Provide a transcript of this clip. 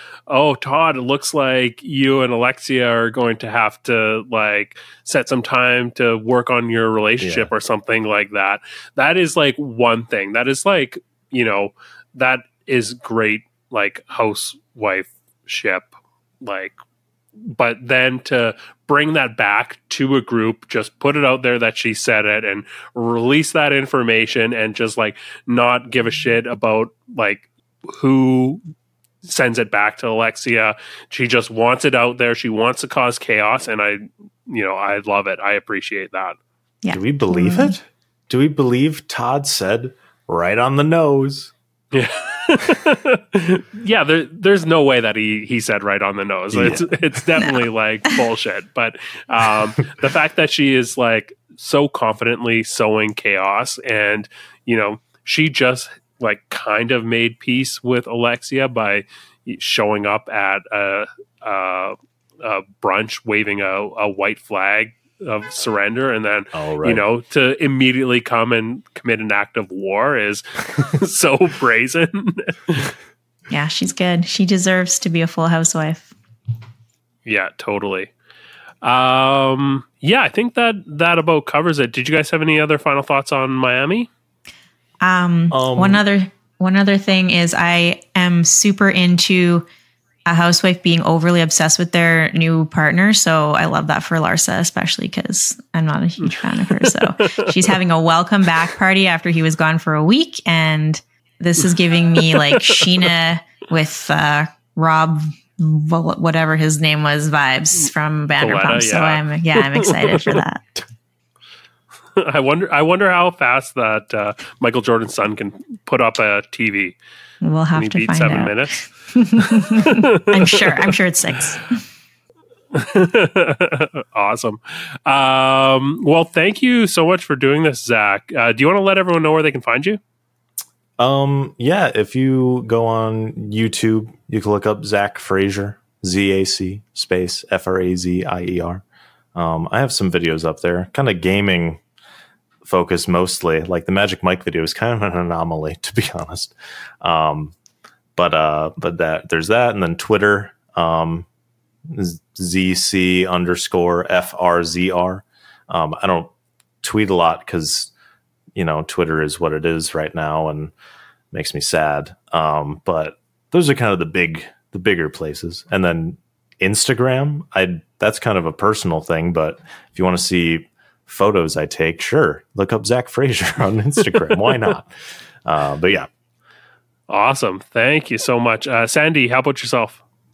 Oh, Todd, it looks like you and Alexia are going to have to like set some time to work on your relationship or something like that. That is like one thing. That is like, you know, that is great like housewife ship like but then to bring that back to a group just put it out there that she said it and release that information and just like not give a shit about like who sends it back to Alexia she just wants it out there she wants to cause chaos and I you know I love it I appreciate that Yeah. do we believe totally. it do we believe todd said right on the nose Yeah. yeah, there, there's no way that he he said right on the nose. It's it's definitely like bullshit. But um, the fact that she is like so confidently sowing chaos, and you know, she just like kind of made peace with Alexia by showing up at a, a, a brunch, waving a, a white flag of surrender, and then oh right. you know to immediately come and commit an act of war is so brazen. Yeah, she's good. She deserves to be a full housewife. yeah totally. Um yeah i think that that about covers it. Did you guys have any other final thoughts on miami Um, Um, one other one other thing is I am super into a housewife being overly obsessed with their new partner. So I love that for Larsa, especially because I'm not a huge fan of her. So she's having a welcome back party after he was gone for a week, and this is giving me like Scheana with uh, Rob. Whatever his name was, vibes from Vanderpump. So yeah. I'm yeah, I'm excited for that. i wonder i wonder how fast that uh, michael jordan's son can put up a tv We'll have to beat find seven out. minutes I'm sure. I'm sure it's six. awesome um well thank you so much for doing this Zac uh, do you want to let everyone know where they can find you Um, yeah, if you go on YouTube, you can look up Zac Frazier, Z A C space F R A Z I E R. Um, I have some videos up there, kind of gaming focused mostly. Like the Magic Mike video is kind of an anomaly, to be honest. Um, but uh, but that there's that, and then Twitter, um, ZC underscore F R Z R. Um, I don't tweet a lot because you know Twitter is what it is right now, and makes me sad. Um, but those are kind of the big, the bigger places, and then Instagram. I that's kind of a personal thing, but if you want to see photos I take, sure, look up Zac Frazier on Instagram. Why not? Uh, but yeah, awesome thank you so much uh, sandy how about yourself